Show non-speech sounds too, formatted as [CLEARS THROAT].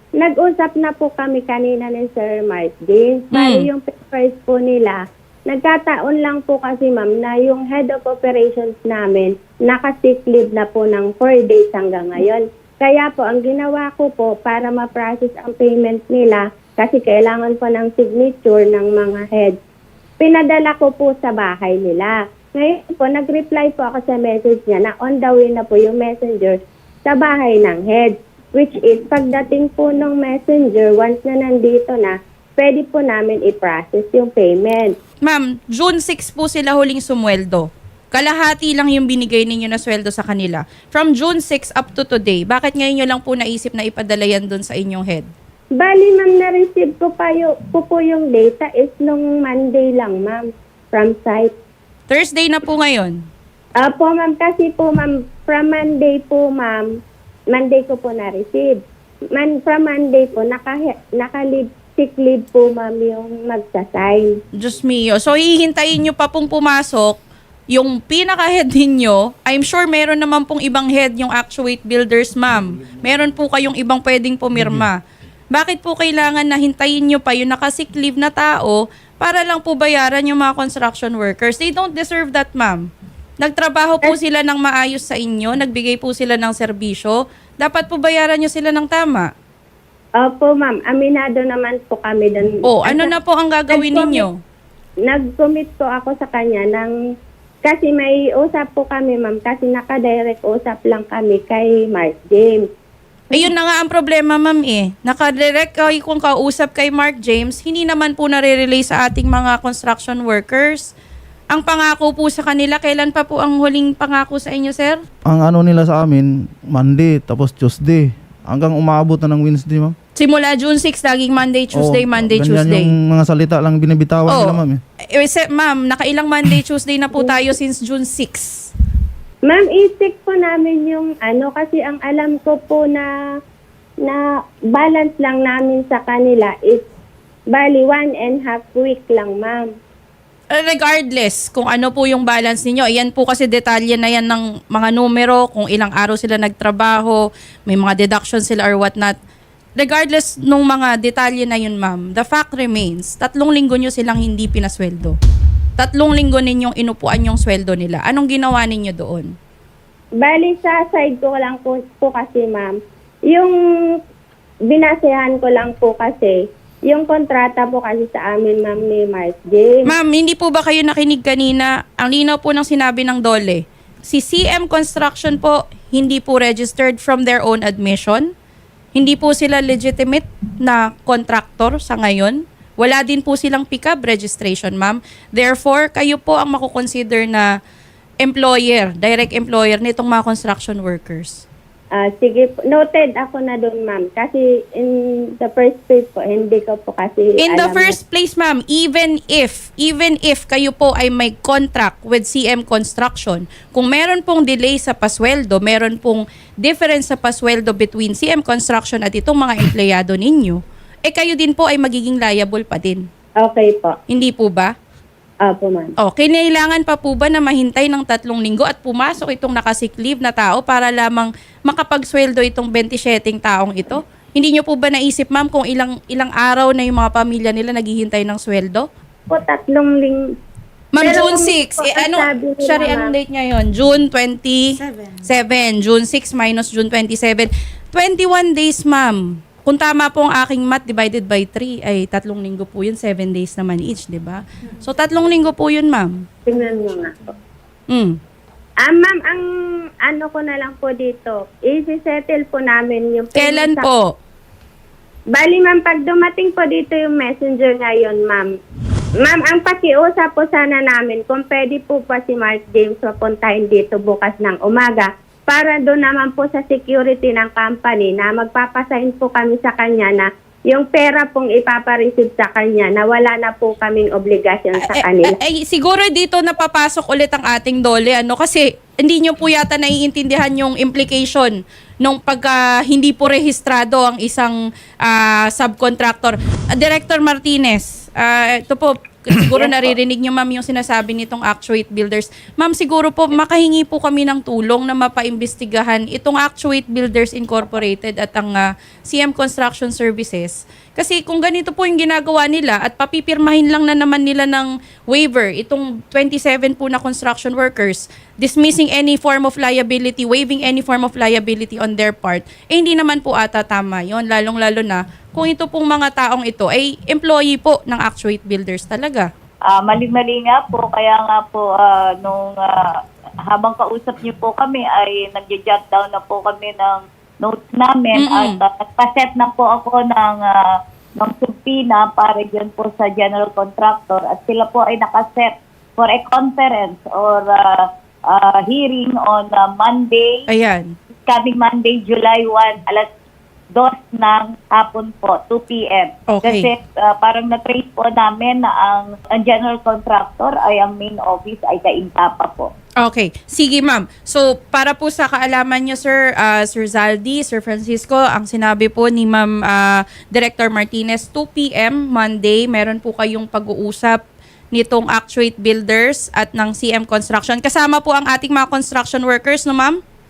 nag-usap na po kami kanina ni Sir James. Bali, Mm. yung papers po nila, nagkataon lang po kasi, ma'am, na yung head of operations namin, naka-sick leave na po ng 4 days hanggang ngayon. Kaya po, ang ginawa ko po para ma-process ang payment nila, kasi kailangan po ng signature ng mga heads, pinadala ko po sa bahay nila. Ngayon po, nag-reply po ako sa message niya na on the way na po yung messenger sa bahay ng head. Which is, pagdating po ng messenger, once na nandito na, pwede po namin i-process yung payment. Ma'am, June 6 po sila huling sumweldo. Kalahati lang yung binigay ninyo na sweldo sa kanila. From June 6 up to today, bakit ngayon nyo lang po naisip na ipadala yan doon sa inyong head? Bali, ma'am, na-receive ko, pa yung, ko po yung data is nung Monday lang, ma'am, from site. Thursday na po ngayon. Apo, ma'am, kasi po, ma'am, from Monday po, ma'am, Monday ko po na-receive. Man, from Monday po, naka, naka-leave, sick leave po, ma'am, yung magsasign. Diyos mio. So, hihintayin nyo pa pong pumasok yung pinaka-head ninyo. I'm sure meron naman pong ibang head yung Actuate Builders, ma'am. Meron po kayong ibang pwedeng pumirma. Bakit po kailangan na hintayin nyo pa yung nakasick leave na tao para lang po bayaran yung mga construction workers? They don't deserve that, ma'am. Nagtrabaho po sila ng maayos sa inyo, nagbigay po sila ng serbisyo. Dapat po bayaran nyo sila ng tama. Opo, ma'am, aminado naman po kami doon. O, ano na po ang gagawin ninyo? nag-commit po ako sa kanya ng kasi may usap po kami ma'am kasi naka-direct usap lang kami kay Mark James. Ayun na nga ang problema, ma'am eh. Nakadirect kayo kung kausap kay Mark James, hindi naman po nare-relay sa ating mga construction workers. Ang pangako po sa kanila, kailan pa po ang huling pangako sa inyo, sir? Ang ano nila sa amin, Monday, tapos Tuesday. Hanggang umabot na ng Wednesday, ma'am. Simula June 6, laging Monday, Tuesday, Oo, Monday, ganyan Tuesday. yung mga salita lang binibitawan nila, ma'am. Eh. Eh, se- ma'am, nakailang Monday, Tuesday na po tayo since June 6. Ma'am, i-check po namin yung ano kasi ang alam ko po na na balance lang namin sa kanila is bali one and half week lang ma'am. Uh, Regardless kung ano po yung balance ninyo, ayan po kasi detalye na yan ng mga numero, kung ilang araw sila nagtrabaho, may mga deductions sila or whatnot. Regardless nung mga detalye na yun, ma'am, the fact remains, tatlong linggo nyo silang hindi pinasweldo. Tatlong linggo ninyong inupuan yung sweldo nila. Anong ginawa ninyo doon? Bali sa side ko lang po, po kasi ma'am, yung binasehan ko lang po kasi yung kontrata po kasi sa amin ma'am ni Mark James. Ma'am, hindi po ba kayo nakinig kanina? Ang linaw po ng sinabi ng Dole. Si CM Construction po, hindi po registered from their own admission. Hindi po sila legitimate na contractor sa ngayon. Wala din po silang pick-up registration, ma'am. Therefore, kayo po ang makukonsider na employer, direct employer nitong mga construction workers. Ah, sige po. Noted ako na doon, ma'am. Kasi in the first place po, hindi ko po kasi In the alam first place, ma'am, even if, even if kayo po ay may contract with CM Construction, kung meron pong delay sa pasweldo, meron pong difference sa pasweldo between CM Construction at itong mga empleyado ninyo, eh kayo din po ay magiging liable pa din. Okay po. Hindi po ba? Opo, ma'am. O, kinailangan pa po ba na mahintay ng tatlong linggo at pumasok itong nakasick leave na tao para lamang makapagsweldo itong 27 taong ito? Hindi nyo po ba naisip, ma'am, kung ilang ilang araw na yung mga pamilya nila naghihintay ng sweldo? Po, tatlong ling... Ma'am, Pero June kung 6. Eh, ano, sorry, anong date niya yun? June 27. June 6 minus June 27. 21 days, ma'am. Kung tama po ang aking math divided by 3, ay tatlong linggo po yun. 7 days naman each, di ba? So, tatlong linggo po yun, ma'am. Tingnan mo nga po. Mm. Ah, ma'am, ang ano ko na lang po dito, i-settle po namin yung... Kailan sa- po? Bali, ma'am, pag dumating po dito yung messenger ngayon, ma'am, ma'am, ang pakiusap po sana namin, kung pwede po pa si Mark James papuntahin dito bukas ng umaga, para doon naman po sa security ng company na magpapasahin po kami sa kanya na yung pera pong ipapareceive sa kanya na wala na po kaming obligasyon sa Eh, kanila. eh, eh, siguro dito napapasok ulit ang ating dole ano kasi hindi nyo po yata naiintindihan yung implication nung pagka hindi po rehistrado ang isang ah, subcontractor. Ah, Director Martinez, ah, ito po [CLEARS THROAT] siguro naririnig nyo ma'am yung sinasabi nitong Actuate Builders. Ma'am, siguro po makahingi po kami ng tulong na mapaimbestigahan itong Actuate Builders Incorporated at ang ah, CM Construction Services. Kasi kung ganito po yung ginagawa nila at papipirmahin lang na naman nila ng waiver itong 27 po na construction workers, dismissing any form of liability, waiving any form of liability on their part, eh hindi naman po ata tama yon lalong-lalo na kung ito pong mga taong ito ay employee po ng Actuate Builders talaga. Ah, mali-mali nga po, kaya nga po ah, nung ah, habang kausap niyo po kami ay nag-jot down na po kami ng notes namin Mm-mm. at uh, nagpaset na po ako ng ah, ng subpina para dyan po sa general contractor at sila po ay nakaset for a conference or ah, ah, hearing on ah, Monday Ayan. coming Monday, July 1, alas 2 ng hapon po, 2 p.m. Okay. Kasi uh, parang na-trace po namin na ang, ang general contractor ay ang main office ay Kaintapa po. Okay. Sige, ma'am. So, para po sa kaalaman nyo, Sir, ah, Sir Zaldi, Sir Francisco, ang sinabi po ni Ma'am ah, Director Martinez, 2 p.m. Monday, meron po kayong pag-uusap nitong Actuate Builders at ng CM Construction. Kasama po ang ating mga construction workers, no ma'am?